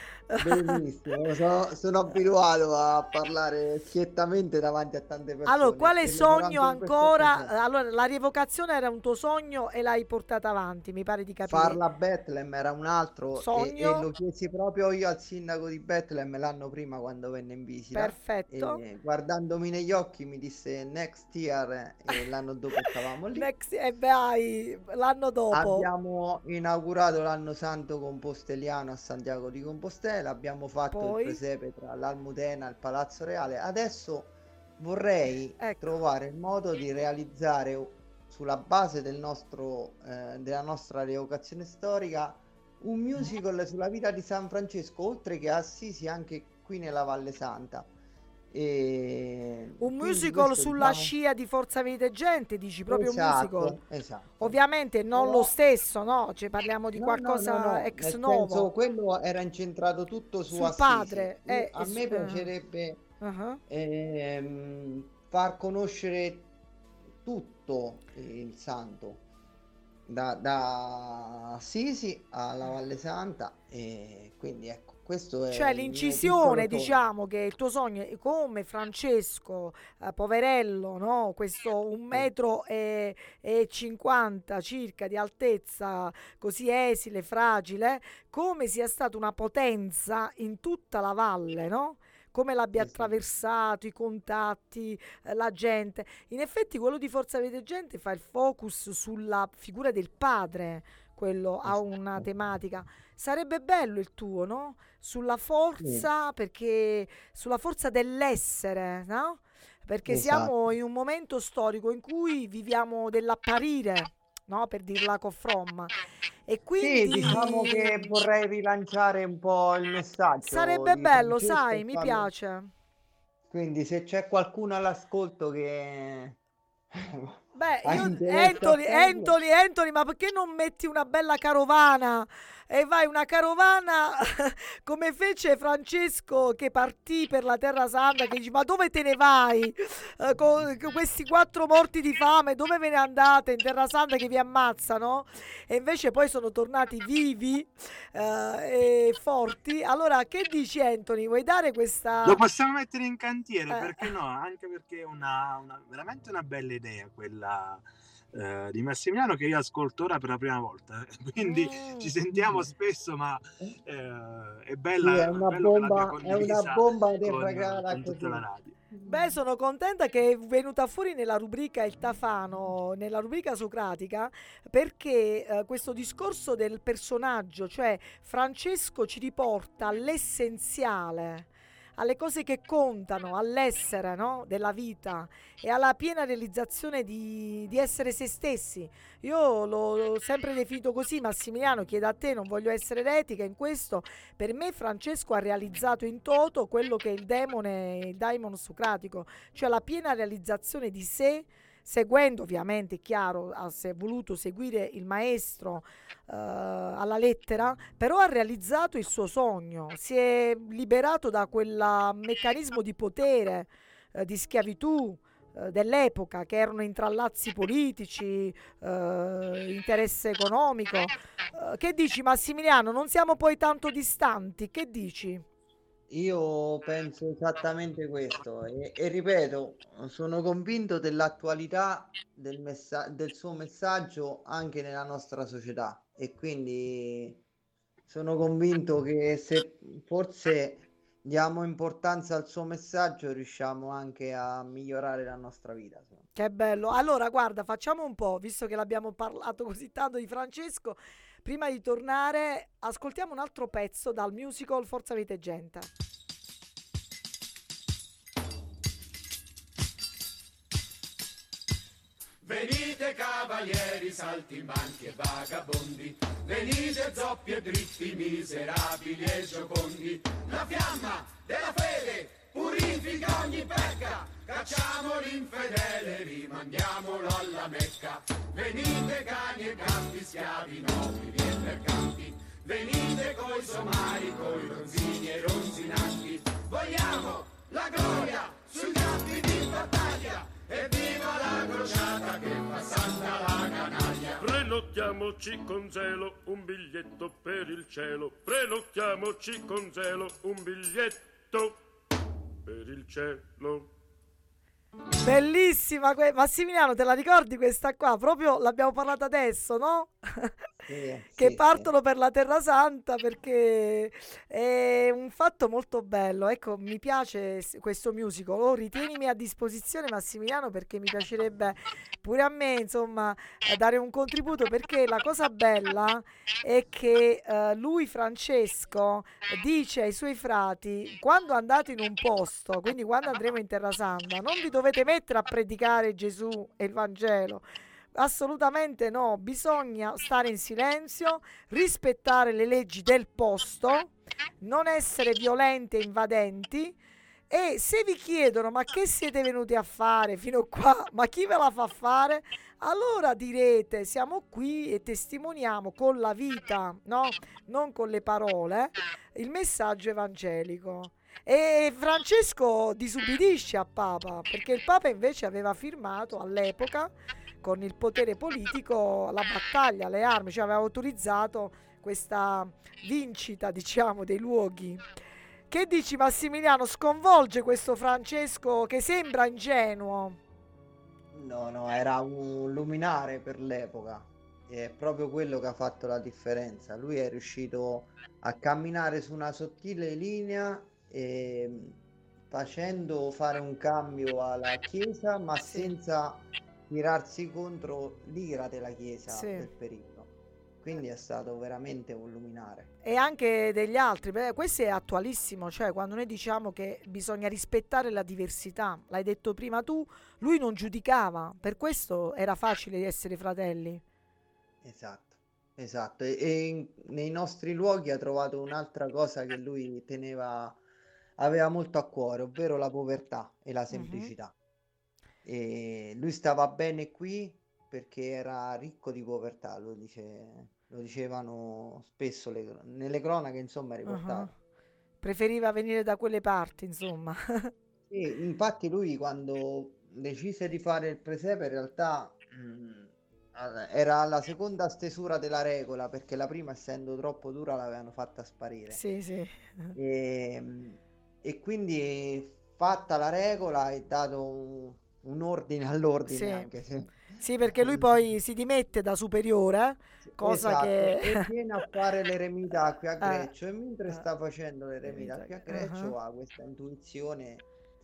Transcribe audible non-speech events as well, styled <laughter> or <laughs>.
Benissimo, <laughs> sono, sono abituato a parlare schiettamente davanti a tante persone. Allora, quale sogno ancora? Allora, la rievocazione era un tuo sogno e l'hai portata avanti, mi pare di capire. Farla a Bethlehem era un altro e, Sogno. e lo chiesi proprio io al sindaco di Bethlehem l'anno prima quando venne in visita. Perfetto. E guardandomi negli occhi mi disse next year e l'anno dopo stavamo lì. <laughs> Next, e vai, l'anno dopo. Abbiamo inaugurato l'anno santo composteliano a Santiago di Compostela, abbiamo fatto Poi? il presepe tra l'Almudena e il Palazzo Reale. Adesso vorrei Ecco. trovare il modo di realizzare sulla base del nostro, eh, della nostra rievocazione storica un musical sulla vita di San Francesco, oltre che a Assisi anche qui nella Valle Santa. E Un musical sulla diciamo, scia di Forza Vita e Gente, dici proprio un esatto, musical. esatto. Ovviamente non Però- lo stesso, no? Cioè parliamo di No, no, qualcosa no, no, ex nel novo. senso, quello era incentrato tutto su Sul padre, eh, a me su- piacerebbe uh-huh. ehm, far conoscere tutto il santo da, da Assisi alla Valle Santa e quindi ecco questo è Cioè l'incisione, diciamo che il tuo sogno è come Francesco, eh, poverello, no? Questo un metro e, e 50 circa di altezza, così esile, fragile, come sia stata una potenza in tutta la valle, no? Come l'abbia attraversato, i contatti, eh, la gente. In effetti quello di Forza Vede Gente fa il focus sulla figura del padre, quello ha una Esatto. tematica. Sarebbe bello il tuo, no? Sulla forza, perché sulla forza dell'essere, no? Perché siamo Esatto. in un momento storico in cui viviamo dell'apparire, no? Per dirla con From. E Sì, quindi diciamo che vorrei rilanciare un po' il messaggio sarebbe bello, sai, mi farlo- piace. Quindi se c'è qualcuno all'ascolto che Beh, io, Anthony, Anthony, Anthony, ma perché non metti una bella carovana? E vai una carovana <laughs> come fece Francesco che partì per la Terra Santa, che dice, ma dove te ne vai? Eh, con, con questi quattro morti di fame, dove ve ne andate in Terra Santa che vi ammazzano? E invece poi sono tornati vivi eh, e forti. Allora, che dici Anthony? Vuoi dare questa... Lo possiamo mettere in cantiere, Eh. perché no? Anche perché è una, una- veramente una bella idea quella eh, di Massimiliano che io ascolto ora per la prima volta. <laughs> Quindi Mm. ci sentiamo spesso, ma eh, è Sì, bella è una bello che l'abbia bomba, è una bomba con, terracala con tutta la radio. Beh, sono contenta che è venuta fuori nella rubrica Il Tafano, nella rubrica socratica, perché eh, questo discorso del personaggio, cioè Francesco ci riporta all'essenziale, alle cose che contano, all'essere no? della vita e alla piena realizzazione di, di essere se stessi. Io l'ho, sempre definito così, Massimiliano, chiedo a te, non voglio essere eretica in questo, per me Francesco ha realizzato in toto quello che è il demone, il daimon socratico, cioè la piena realizzazione di sé, seguendo ovviamente, è chiaro, ha voluto seguire il maestro eh, alla lettera, però ha realizzato il suo sogno, si è liberato da quel meccanismo di potere, eh, di schiavitù eh, dell'epoca, che erano intrallazzi politici, eh, interesse economico. Eh, che dici Massimiliano? Non siamo poi tanto distanti, che dici? Io penso esattamente questo e, e ripeto, sono convinto dell'attualità del, messa- del suo messaggio anche nella nostra società e quindi sono convinto che se forse diamo importanza al suo messaggio riusciamo anche a migliorare la nostra vita. Che bello. Allora, guarda, facciamo un po', visto che l'abbiamo parlato così tanto di Francesco, prima di tornare, ascoltiamo un altro pezzo dal musical Forza Vite Gente. Venite cavalieri, saltimbanchi e vagabondi, venite zoppi e dritti, miserabili e giocondi. La fiamma della fede purifica ogni pecca, cacciamo l'infedele, rimandiamolo alla Mecca. Venite cani e gatti, schiavi, nobili e mercanti, venite coi somari, coi ronzini e ronzinanti. Vogliamo la gloria sui campi di battaglia, e viva la crociata che fa santa la canaglia. Prenotiamoci con zelo un biglietto per il cielo. Prenotiamoci con zelo un biglietto per il cielo. Bellissima, que- Massimiliano, te la ricordi questa qua? Proprio l'abbiamo parlata adesso, no? <laughs> Sì, che sì, partono per la Terra Santa perché è un fatto molto bello. Ecco, mi piace questo musical. Oh, ritienimi a disposizione, Massimiliano, perché mi piacerebbe pure a me, insomma, eh, dare un contributo perché la cosa bella è che eh, lui, Francesco, dice ai suoi frati: quando andate in un posto, quindi quando andremo in Terra Santa, non vi dovete mettere a predicare Gesù e il Vangelo. Assolutamente no, bisogna stare in silenzio, rispettare le leggi del posto, non essere violenti e invadenti. E se vi chiedono ma che siete venuti a fare fino qua, ma chi ve la fa fare? Allora direte siamo qui e testimoniamo con la vita, no? Non con le parole, il messaggio evangelico. E Francesco disubbidisce a Papa perché il Papa invece aveva firmato all'epoca con il potere politico la battaglia, le armi, cioè aveva autorizzato questa vincita, diciamo, dei luoghi. Che dici Massimiliano? Sconvolge questo Francesco che sembra ingenuo. No, no, era un luminare per l'epoca. È proprio quello che ha fatto la differenza. Lui è riuscito a camminare su una sottile linea e facendo fare un cambio alla Chiesa, ma senza tirarsi contro l'ira della Chiesa Sì. del periodo. Quindi è stato veramente un luminare. E anche degli altri, questo è attualissimo, cioè quando noi diciamo che bisogna rispettare la diversità, l'hai detto prima tu, lui non giudicava, per questo era facile essere fratelli. Esatto, esatto. E, e in- nei nostri luoghi ha trovato un'altra cosa che lui teneva, aveva molto a cuore, ovvero la povertà e la Mhm. semplicità. E lui stava bene qui perché era ricco di povertà, lo dice- lo dicevano spesso le- nelle cronache, insomma, riportato. Preferiva venire da quelle parti, insomma. Sì, infatti lui quando decise di fare il presepe in realtà mm, all- era la seconda stesura della regola perché la prima essendo troppo dura l'avevano fatta sparire Sì, sì. e, e quindi fatta la regola è dato un, ordine <laughs> all'ordine Sì. anche se Sì, perché lui poi si dimette da superiore, cosa Esatto, che... e viene a fare l'eremita qui a Eh, <laughs> Greccio e mentre eh, sta facendo l'eremita eremita, qui a Greccio ah. ha questa intuizione